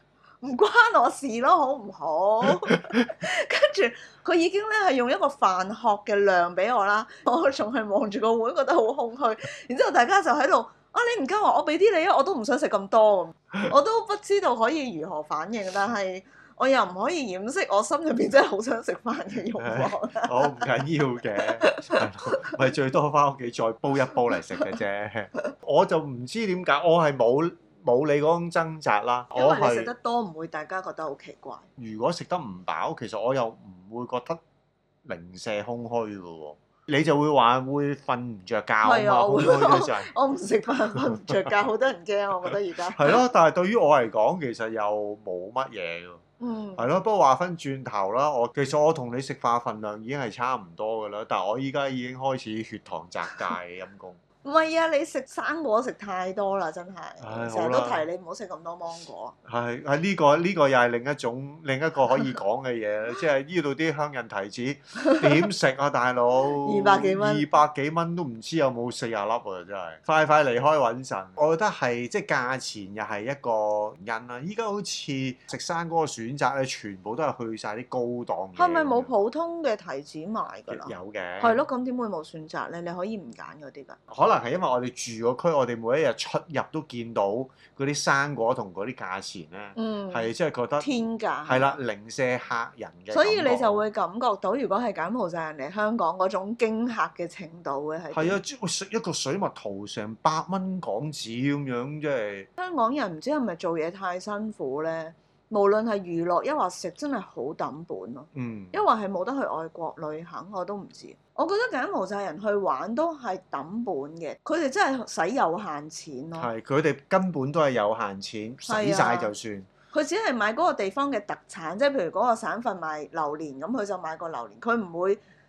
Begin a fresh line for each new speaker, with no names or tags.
唔關我事咯，好唔 好？跟住佢已經咧係用一個飯殼嘅量俾我啦， 我仲係望住個碗覺得好空虛，然之後大家就喺度啊你唔夠啊，我俾啲你啊，我都唔想食咁多 咁，我都不知道可以如何反應，啊但係我又唔可以掩飾我心入邊真係好想食飯嘅欲 望。
我哦唔緊要嘅，係咯咪最多翻屋企再煲一煲嚟食嘅啫。我就唔知點解，我係冇冇你嗰種掙扎啦。
因
我
為你食
係
得多唔會大家覺得好奇怪，
如果食得唔飽，其實我又唔會覺得零舍空虛嘅喎。你就會話會瞓唔着覺啊
係
嘛，
啊
空
我會
虛嗰 陣。
我唔食飯瞓唔着覺，好多人驚，我覺得而家。
係咯，但係對於我嚟講，其實又冇乜嘢喎。
嗯，
係咯，不過話分轉頭啦，我其實我同你食飯份量已經係差唔多㗎啦，但係我依家已經開始血糖擲界，陰公。
唔係啊，你食生果食太多啦，真
唉
係，成日都
好啦
提你唔好食咁多芒果。
係係呢個呢、個又係另一種另一個可以講嘅嘢，即係呢度啲香人提子點食啊，大佬
二百幾蚊
二百幾蚊都唔知有冇四廿粒啊！真係快快離開穩陣。我覺得係即係價錢又係一個原因啦。依家好似食生果嘅選擇咧，全部都係去晒啲高檔嘢。
係咪冇普通嘅提子賣㗎啦？
有嘅？
係咯，咁點會冇選擇咧？你可以唔揀嗰啲㗎。
可能能係因為我哋住個區，我哋每一日出入都見到嗰啲生果同嗰啲價錢咧，
嗯，
係即係覺得
天價，
係啦，零舍嚇人嘅感覺。
啊所以你就會感覺到，如果係柬埔寨人嚟香港嗰種驚嚇嘅程度嘅係。
係啊，即係水一個水蜜桃成百蚊港紙咁樣，即係
香港人唔知係咪做嘢太辛苦咧？無論係娛樂抑或食，真係好抌本咯。
嗯，
因為係冇得去外國旅行，我都唔知。我覺得柬埔寨人去玩都係抌本嘅，佢哋真係使有限錢咯。
係佢哋根本都係有限錢，使
係啊
晒就算。
佢只係買嗰個地方嘅特產，即係譬如嗰個省份賣榴蓮，咁佢就買個榴蓮，佢唔會